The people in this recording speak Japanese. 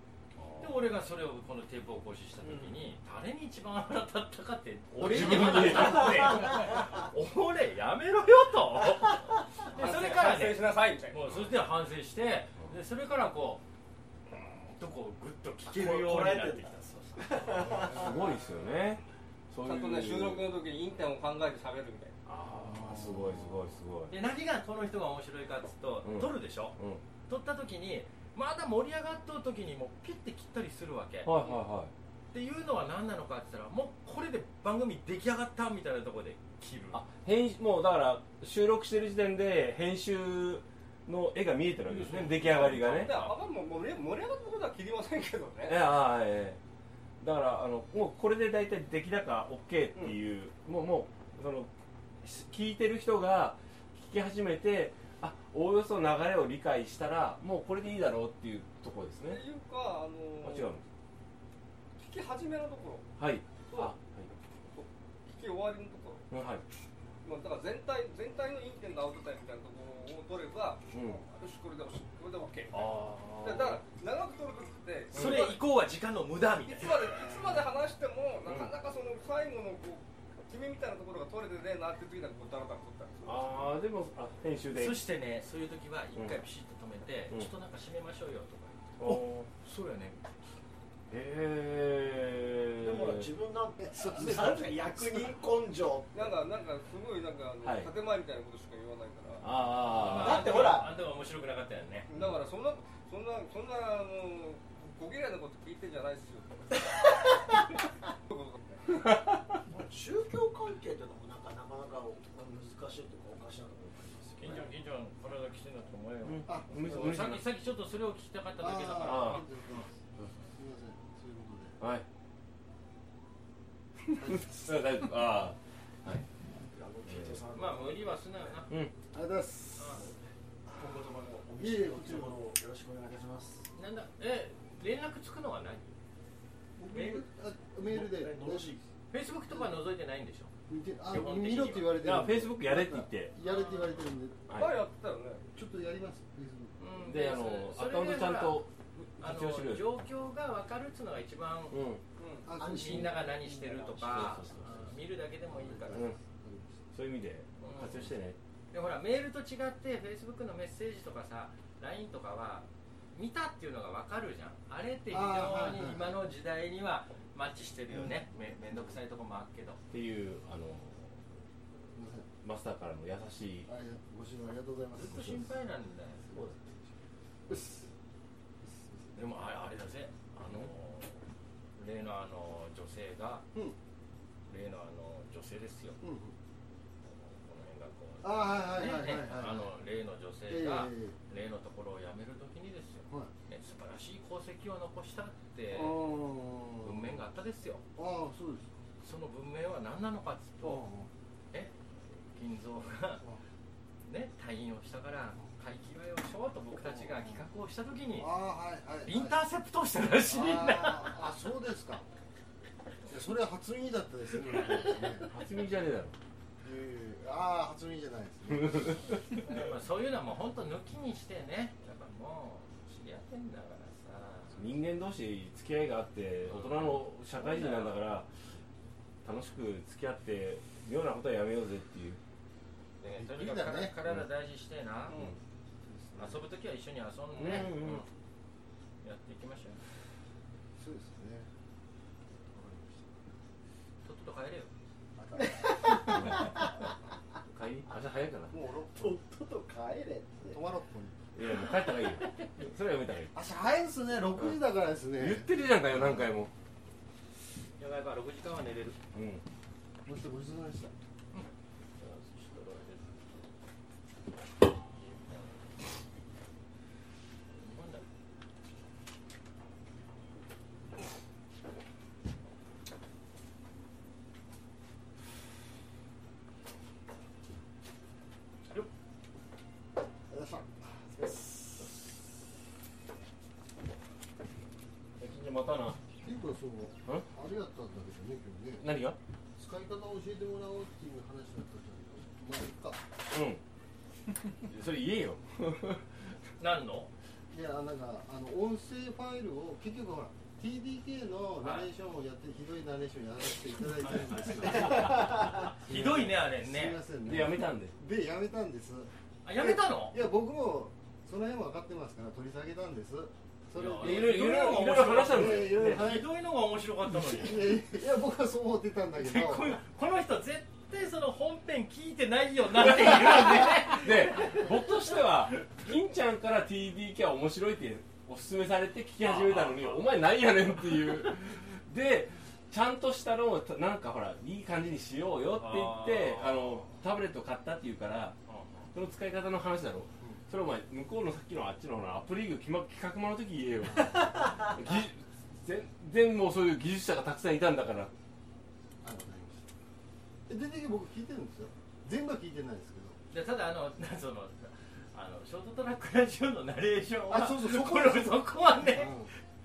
で俺がそれをこのテープを行使した時に、誰に一番腹立ったかって俺に自分に 腹立ったって俺やめろよと でそれから反省ねしなさいみたいなもうそして反省してでそれからこうどこをグッと聞けるようになってきたすごいですよねそういうちゃんとね収録の時にインタを考えて喋るみたいああすごいすごいすごいで何がこの人が面白いかっつうと、うん撮るでしょうん撮った時にまだ盛り上がっとる時にもうピッて切ったりするわけ、はいはいはいっていうのは何なのかって言ったらもうこれで番組出来上がったみたいなところで切るあ編集もうだから収録してる時点で編集の絵が見えてるわけですね、出来上がりがな。ねだからあんま盛り盛り上がったことは切りませんけどえね。ああええだからあのもうこれで大体出来高 OK っていう、もうもうそのし聞いてる人が聞き始めてあおおよそ流れを理解したらもうこれでいいだろうっていうところですってねいうかああの違うの聞き始めのところ、はいあとは聞き終わりのところ。いうんはいまあ、だから全体全体のインテンのアウトタイムみたいなところを取れば、うんよしこれでおしこれで OK ああだから長くそ取る時ってれ以降は時間の無駄みたいいつまでいつまで話してもなかなかその最後のこう決めみたいなところが取れてねえなっていう時なんかこうダラダラ取ったりするああでもあ編な集そでしてねそういう時は一回うんピシッと止めて、うんちょっとなんか締めましょうよとかおそうやねへえでもほら自分なんてそうなんか役人根性なんかなんかすごいなんかあの、はい建前みたいなことしか言わないからだかだああってほらあんたが面白くなかったよねらそんなそんなそんなあのご嫌いなこと聞いてんじゃないですよ宗教関係ってのもなんかなかなか難しいというかおかしなところがあります銀ちゃん銀ちゃん体きてんだと思うよ、あ無理無理さっきさっきちょっとそれを聞きたかっただけだからああすみませんそういうこはい。大丈夫。ああの金城さん、まあ無理はすなよなあ。うん。とでありがとうございます今後ともおいえい店えの注文をよろしくお願いいたしますなんだえ連絡つくのはないメールあメールでのろしフェイスブックとか覗いてないんでしょ見てあ基本的には見ろって言われてじゃるあフェイスブックやれって言って。やれって言われてるんで前はやってたよねちょっとやりますフェイスブックうんい。であのアカウントちゃんとあの活用してくれる。状況が分かるっつうのが一番うん。あ安心みんなが何してるとかそうそうそうそううん見るだけでもいいから、うん。そういう意味で活用してね。でほらメールと違ってフェイスブックのメッセージとかさ LINE とかは見たっていうのが分かるじゃんあれって非あーはい常はいに今の時代にはマッチしてるよね、めめんどくさいとこもあるけどっていうあのマスターからの優しい。あいやご指導ありがとうございますずっと心配なんだようっすでもあれあれだぜあの例のあの女性が、うん例のあの女性ですようんこの辺がこうあはいはいはいはいねあの例の女性がえ例のところを辞めるときにですよ、はいね、素晴らしい功績を残したってあ文面があったですよああそうですその文面は何なのかっつうと銀蔵がね退院をしたから会期祝いをしようと僕たちが企画をしたときにあはいはいインターセプトをしたらしいんだああそうですかいやそれは初耳だったですね初耳じゃねえだろ。ええああ初耳じゃないですねまあそういうのはもう本当抜きにしてねやっぱもう知り合ってんだからさ人間同士付き合いがあって大人の社会人なんだから楽しく付き合って妙なことはやめようぜっていう。でとにびっくりかだくね体体大事してな、うん遊ぶときは一緒に遊んで、うんうんうんうんやっていきましょうよそうですねとっとと帰れよ帰り明日早いかな。もうとっとと帰れって止まろっといやもう帰った方がいいよ。それはやめた方がいい。あ早いですね6時だからです言っねてるじゃんかよ何回も。やばいやばい6時間は寝れるうん。ごちそうさまでしたありがとうございましたじゃまたな。リンクはそうありがたんだけどね今日ね何が？使い方を教えてもらおうっていう話だったんだけどまあいいかうん。それ言えよ。何のいやなんかあの音声ファイルを結局ほら TDK のナレーションをやって、ひどいナレーションやらせていただいてるんですよ、ひどいねあれすみねませんでねやめたんで。でやめたんですああやめたのいや僕もその辺分かってますから取り下げたんですそれいでやいろいろいろいろ話したんですよいろいろひどいのが面白かったのにいやいや僕はそう思ってたんだけどでこのこの人絶対その本編聞いてないよなって言うんで僕としては金ちゃんから TDK は面白いっておすすめされて聞き始めたのにお前なんやねんっ ていうでちゃんとしたのをなんかほらいい感じにしようよって言ってあーあのタブレット買ったっていうからその使い方の話だろそれお前向こうのさっきのあっちのほらアップリーグ企画企画もの時言え よ技全然もうそういう技術者がたくさんいたんだからあのねえ出てきて僕聞いてるんですよ全部は聞いてないですけ どででただあのなそのあのショートトラックラジオのナレーションはあそうそうそここれそこはね